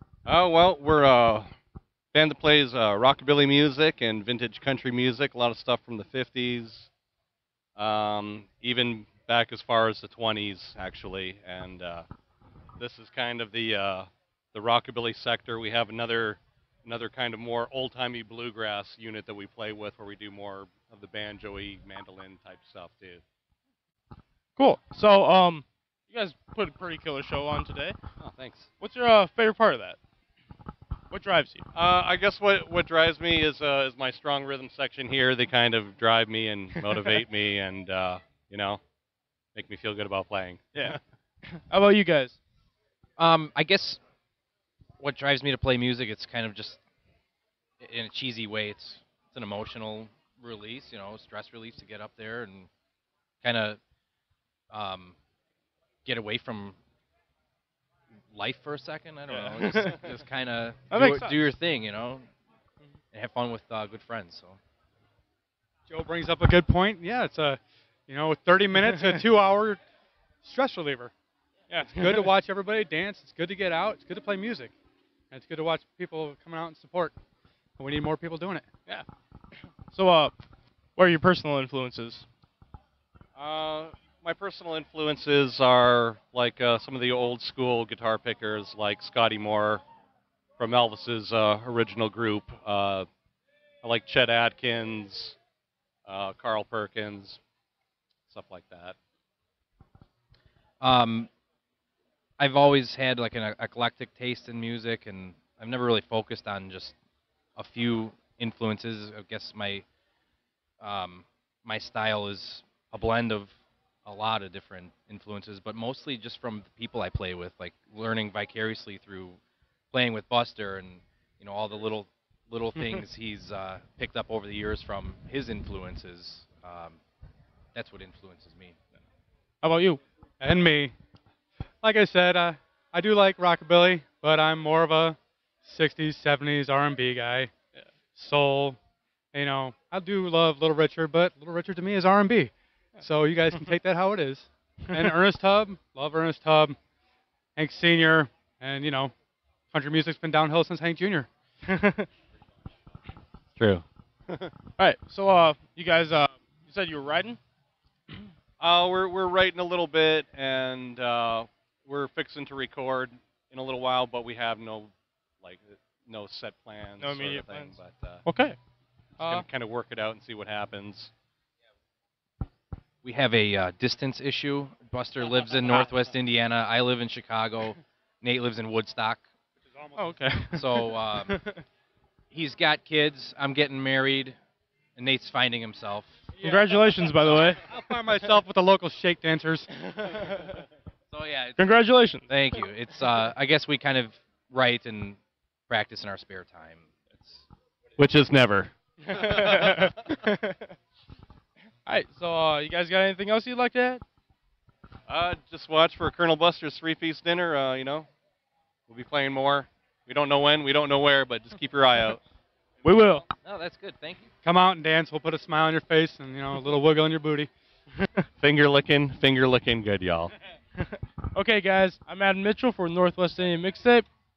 Oh well, we're a band that plays uh, rockabilly music and vintage country music. A lot of stuff from the '50s, um, even back as far as the '20s, actually. And uh, this is kind of the uh, the rockabilly sector. We have another another kind of more old-timey bluegrass unit that we play with, where we do more of the banjoy, mandolin type stuff too. Cool. So, um, you guys put a pretty killer show on today. Oh, thanks. What's your uh, favorite part of that? What drives you? Uh, I guess what what drives me is uh, is my strong rhythm section here. They kind of drive me and motivate me, and uh, you know, make me feel good about playing. Yeah. How about you guys? Um, I guess what drives me to play music, it's kind of just in a cheesy way. It's it's an emotional release, you know, stress release to get up there and kind of um, get away from life for a second. I don't Yeah. know, just, just kind of do, makes it- sense. do your thing, you know, and have fun with uh, good friends. So Joe brings up a good point. Yeah, it's a, you know, 30 minutes, a two-hour stress reliever. Yeah, it's good to watch everybody dance. It's good to get out. It's good to play music. And it's good to watch people coming out and support. And we need more people doing it. Yeah. So, uh, what are your personal influences? Uh, my personal influences are like uh, some of the old school guitar pickers, like Scotty Moore from Elvis's uh, original group. Uh, I like Chet Atkins, uh, Carl Perkins, stuff like that. Um, I've always had like an eclectic taste in music, and I've never really focused on just a few influences. I guess my um, my style is a blend of a lot of different influences, but mostly just from the people I play with, like learning vicariously through playing with Buster and you know all the little little things he's uh, picked up over the years from his influences. Um, that's what influences me. How about you? And me. Like I said, uh, I do like rockabilly, but I'm more of a 60s, 70s R&B guy. Soul. You know, I do love Little Richard, but Little Richard to me is R&B. So you guys can take that how it is. And Ernest Tubb, love Ernest Tubb. Hank Sr., and you know, country music's been downhill since Hank Jr. True. All right. So, uh, you guys, uh, you said you were riding. Uh, we're we're writing a little bit, and uh, we're fixing to record in a little while, but we have no like no set plans. No sort of immediate thing, plans. But uh, Okay. just Uh, kind of work it out and see what happens. We have a uh, distance issue. Buster lives in Northwest Indiana. I live in Chicago. Nate lives in Woodstock. oh, okay. So um, he's got kids. I'm getting married, and Nate's finding himself. Congratulations, by the way. I'll find myself with the local shake dancers. So yeah, Congratulations. thank you. It's uh, I guess we kind of write and practice in our spare time. It's Which is never. All right. So, uh, you guys got anything else you'd like to add? Uh, just watch for Colonel Buster's three-piece dinner. Uh, you know, we'll be playing more. We don't know when, we don't know where, but just keep your eye out. We will. no, that's good. Thank you. Come out and dance. We'll put a smile on your face and you know a little wiggle in your booty. finger licking, finger licking, good y'all. Okay, guys. I'm Adam Mitchell for Northwest Indiana Mixtape.